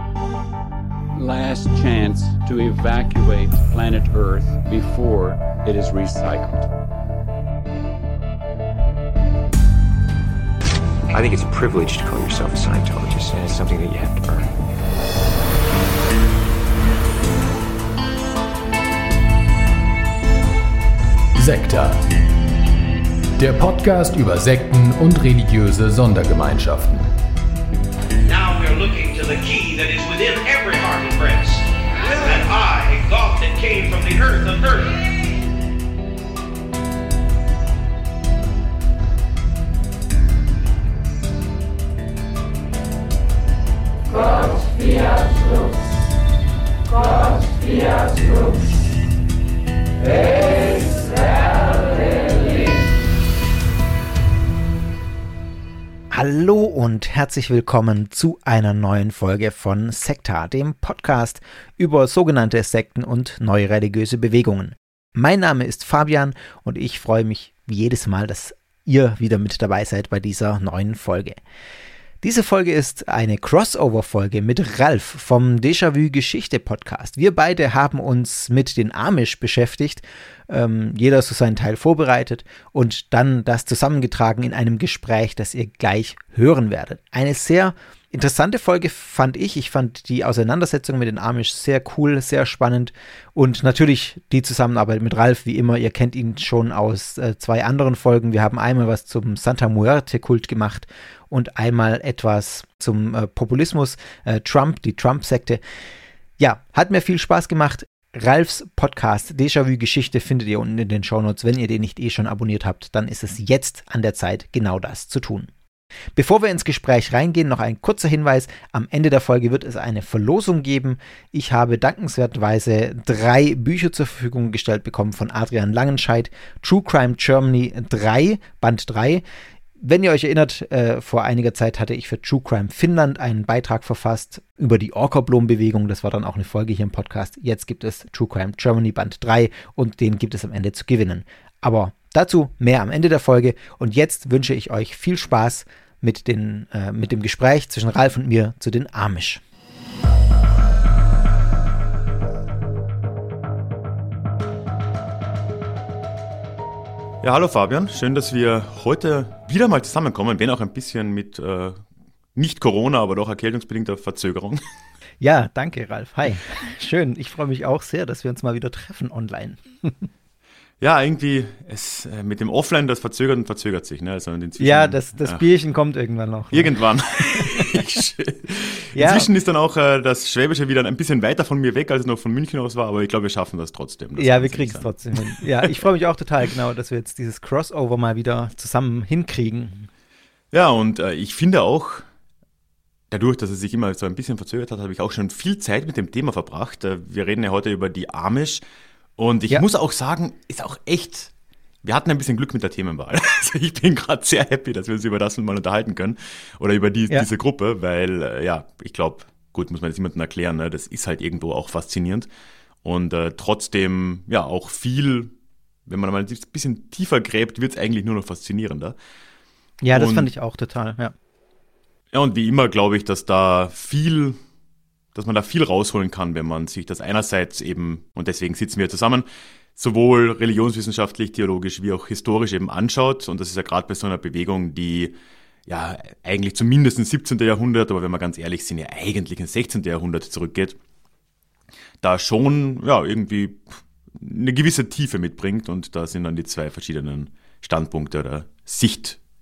Last chance to evacuate planet Earth before it is recycled. I think it's a privilege to call yourself a Scientologist, and it's something that you have to earn. Sekta. Der Podcast über Sekten und religiöse Sondergemeinschaften. Now we're looking to the key that is within every heart and breast. That I, God that came from the earth of earth. Hallo und herzlich willkommen zu einer neuen Folge von Sekta, dem Podcast über sogenannte Sekten und neue religiöse Bewegungen. Mein Name ist Fabian und ich freue mich wie jedes Mal, dass ihr wieder mit dabei seid bei dieser neuen Folge. Diese Folge ist eine Crossover-Folge mit Ralf vom Déjà-vu Geschichte Podcast. Wir beide haben uns mit den Amish beschäftigt, ähm, jeder so seinen Teil vorbereitet und dann das zusammengetragen in einem Gespräch, das ihr gleich hören werdet. Eine sehr interessante Folge fand ich. Ich fand die Auseinandersetzung mit den Amish sehr cool, sehr spannend und natürlich die Zusammenarbeit mit Ralf, wie immer. Ihr kennt ihn schon aus äh, zwei anderen Folgen. Wir haben einmal was zum Santa Muerte-Kult gemacht und einmal etwas zum äh, Populismus, äh, Trump, die Trump-Sekte. Ja, hat mir viel Spaß gemacht. Ralfs Podcast Déjà-vu Geschichte findet ihr unten in den Shownotes. Wenn ihr den nicht eh schon abonniert habt, dann ist es jetzt an der Zeit, genau das zu tun. Bevor wir ins Gespräch reingehen, noch ein kurzer Hinweis. Am Ende der Folge wird es eine Verlosung geben. Ich habe dankenswerterweise drei Bücher zur Verfügung gestellt bekommen von Adrian Langenscheidt. True Crime Germany 3, Band 3. Wenn ihr euch erinnert, äh, vor einiger Zeit hatte ich für True Crime Finnland einen Beitrag verfasst über die Orkoblom-Bewegung. Das war dann auch eine Folge hier im Podcast. Jetzt gibt es True Crime Germany Band 3 und den gibt es am Ende zu gewinnen. Aber dazu mehr am Ende der Folge. Und jetzt wünsche ich euch viel Spaß mit, den, äh, mit dem Gespräch zwischen Ralf und mir zu den Amish. Ja, hallo Fabian. Schön, dass wir heute wieder mal zusammenkommen, wenn auch ein bisschen mit äh, nicht Corona, aber doch erkältungsbedingter Verzögerung. Ja, danke, Ralf. Hi. Schön. Ich freue mich auch sehr, dass wir uns mal wieder treffen online. Ja, irgendwie, es, äh, mit dem Offline, das verzögert und verzögert sich. Ne? Also Ja, das, das ja. Bierchen kommt irgendwann noch. Irgendwann. Ja. Inzwischen ist dann auch äh, das Schwäbische wieder ein bisschen weiter von mir weg, als es noch von München aus war, aber ich glaube, wir schaffen das trotzdem. Das Ja, wir kriegen es trotzdem hin. Ja, ich freue mich auch total genau, dass wir jetzt dieses Crossover mal wieder zusammen hinkriegen. Ja, und äh, ich finde auch, dadurch, dass es sich immer so ein bisschen verzögert hat, habe ich auch schon viel Zeit mit dem Thema verbracht. Äh, wir reden ja heute über die Amish. Und ich Ja. muss auch sagen, ist auch echt, wir hatten ein bisschen Glück mit der Themenwahl. Also ich bin gerade sehr happy, dass wir uns über das mal unterhalten können. Oder über die, Ja. diese Gruppe, weil, äh, ja, ich glaube, gut, muss man jetzt jemandem erklären, ne? das ist halt irgendwo auch faszinierend. Und äh, trotzdem, ja, auch viel, wenn man mal ein bisschen tiefer gräbt, wird es eigentlich nur noch faszinierender. Ja, das Und- fand ich auch total, ja. Ja, und wie immer glaube ich, dass da viel, dass man da viel rausholen kann, wenn man sich das einerseits eben, und deswegen sitzen wir zusammen, sowohl religionswissenschaftlich, theologisch wie auch historisch eben anschaut. Und das ist ja gerade bei so einer Bewegung, die ja eigentlich zumindest ins 17. Jahrhundert, aber wenn wir ganz ehrlich sind, ja eigentlich ins 16. Jahrhundert zurückgeht, da schon ja irgendwie eine gewisse Tiefe mitbringt und da sind dann die zwei verschiedenen Standpunkte oder Sicht,